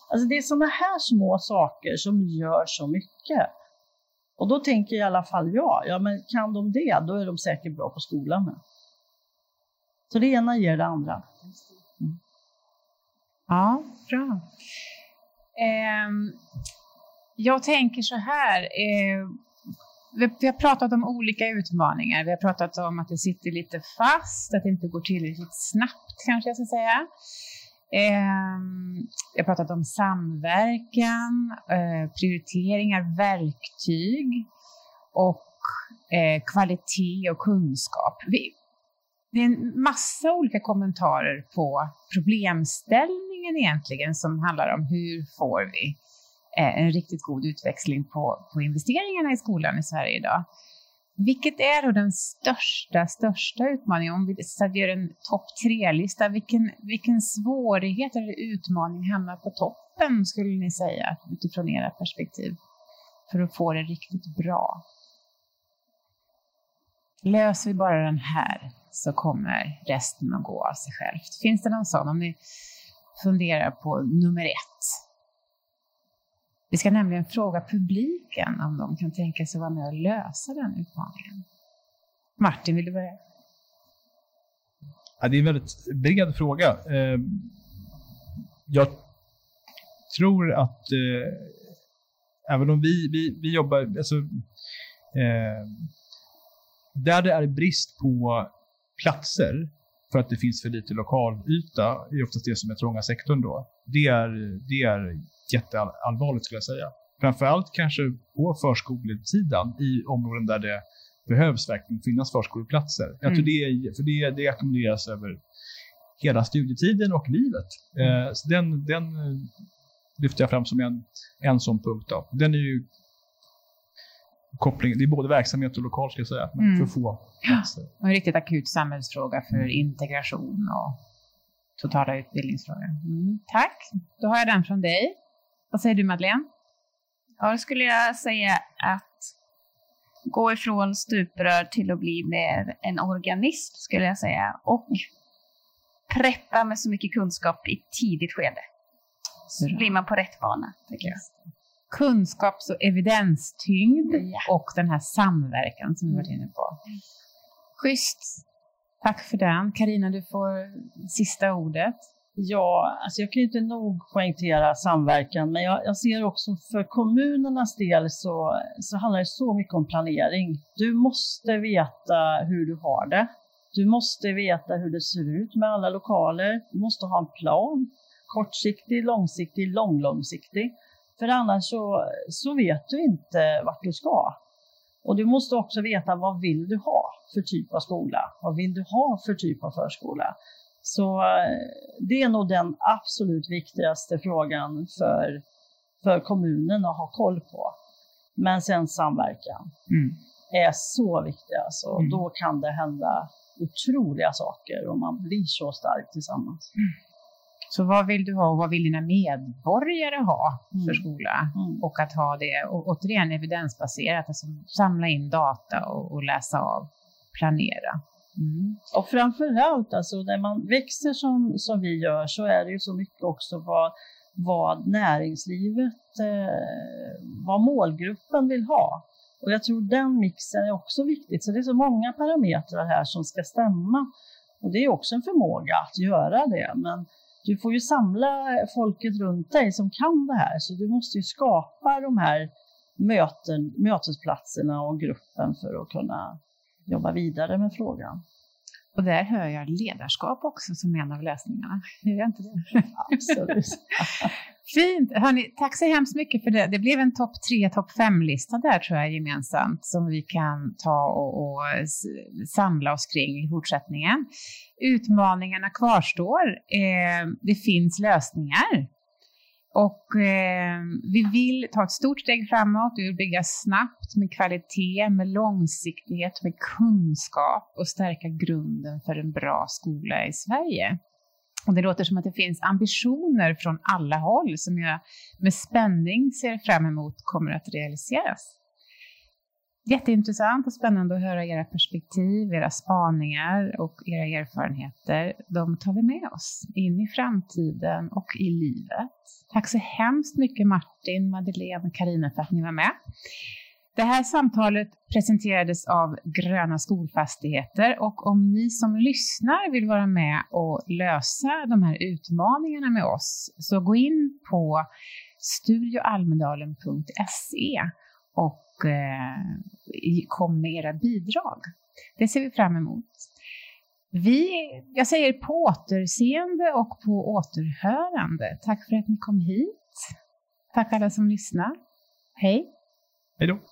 Alltså det är sådana här små saker som gör så mycket. Och då tänker i alla fall jag, ja men kan de det, då är de säkert bra på skolan med. Så det ena ger det andra. Mm. Ja, bra. Eh, jag tänker så här, eh, vi har pratat om olika utmaningar. Vi har pratat om att det sitter lite fast, att det inte går tillräckligt snabbt kanske jag ska säga. Eh, jag har pratat om samverkan, eh, prioriteringar, verktyg och eh, kvalitet och kunskap. Vi, det är en massa olika kommentarer på problemställningen egentligen som handlar om hur får vi eh, en riktigt god utväxling på, på investeringarna i skolan i Sverige idag. Vilket är då den största, största utmaningen? Om vi gör en topp tre-lista, vilken, vilken svårighet eller utmaning hamnar på toppen skulle ni säga utifrån era perspektiv för att få det riktigt bra? Löser vi bara den här så kommer resten att gå av sig självt. Finns det någon sån? Om ni funderar på nummer ett. Vi ska nämligen fråga publiken om de kan tänka sig vara med och lösa den utmaningen. Martin, vill du börja? Ja, det är en väldigt bred fråga. Eh, jag tror att eh, även om vi, vi, vi jobbar, alltså, eh, där det är brist på platser för att det finns för lite lokalyta, är oftast det som är trånga sektorn då. Det är, det är jätteallvarligt skulle jag säga. Framförallt kanske på förskolesidan i områden där det behövs verkligen finnas förskoleplatser. Jag tror mm. det, för det, det ackumuleras över hela studietiden och livet. Mm. Eh, så den, den lyfter jag fram som en, en sån punkt. Då. Den är ju koppling, det är både verksamhet och lokal ska jag säga, men mm. för få platser. Och en riktigt akut samhällsfråga för mm. integration och totala utbildningsfrågor. Mm. Tack, då har jag den från dig. Vad säger du Madeleine? Ja, då skulle jag säga att gå ifrån stuprör till att bli mer en organism skulle jag säga. Och preppa med så mycket kunskap i tidigt skede. Så blir man på rätt bana, tycker jag. Kunskaps och evidenstyngd ja. och den här samverkan som vi varit inne på. Schysst. Tack för den. Karina, du får sista ordet. Ja, alltså jag kan inte nog poängtera samverkan, men jag, jag, ser också för kommunernas del så, så handlar det så mycket om planering. Du måste veta hur du har det. Du måste veta hur det ser ut med alla lokaler. Du måste ha en plan. Kortsiktig, långsiktig, långlångsiktig. För annars så, så vet du inte vart du ska. Och du måste också veta vad vill du ha för typ av skola? Vad vill du ha för typ av förskola? Så eh, det är nog den absolut viktigaste frågan för, för kommunen att ha koll på. Men sen samverkan Mm. är så viktig alltså. Mm. Då kan det hända otroliga saker och man blir så stark tillsammans. Så vad vill du ha och vad vill dina medborgare ha för Mm. skola? Mm. Och att ha det, och återigen evidensbaserat, alltså samla in data och, och läsa av, planera. Mm. Och framförallt alltså när man växer som, som vi gör så är det ju så mycket också vad, vad näringslivet, eh, vad målgruppen vill ha. Och jag tror den mixen är också viktigt. Så det är så många parametrar här som ska stämma. Och det är också en förmåga att göra det. Men du får ju samla folket runt dig som kan det här. Så du måste ju skapa de här möten, mötesplatserna och gruppen för att kunna jobba vidare med frågan. Och där hör jag ledarskap också som en av lösningarna. Hör jag inte det? Absolut. Fint! Hörrni, tack så hemskt mycket för det. Det blev en topp tre, topp fem-lista där tror jag gemensamt som vi kan ta och, och samla oss kring i fortsättningen. Utmaningarna kvarstår. Eh, det finns lösningar. Och eh, vi vill ta ett stort steg framåt, vi vill bygga snabbt med kvalitet, med långsiktighet, med kunskap och stärka grunden för en bra skola i Sverige. Och det låter som att det finns ambitioner från alla håll som jag med spänning ser fram emot kommer att realiseras. Jätteintressant och spännande att höra era perspektiv, era spaningar och era erfarenheter. De tar vi med oss in i framtiden och i livet. Tack så hemskt mycket Martin, Madeleine och Karina för att ni var med. Det här samtalet presenterades av Gröna skolfastigheter och om ni som lyssnar vill vara med och lösa de här utmaningarna med oss så gå in på studioalmedalen.se och eh, i- kom med era bidrag. Det ser vi fram emot. Vi, jag säger på återseende och på återhörande. Tack för att ni kom hit. Tack alla som lyssnar. Hej! Hej då!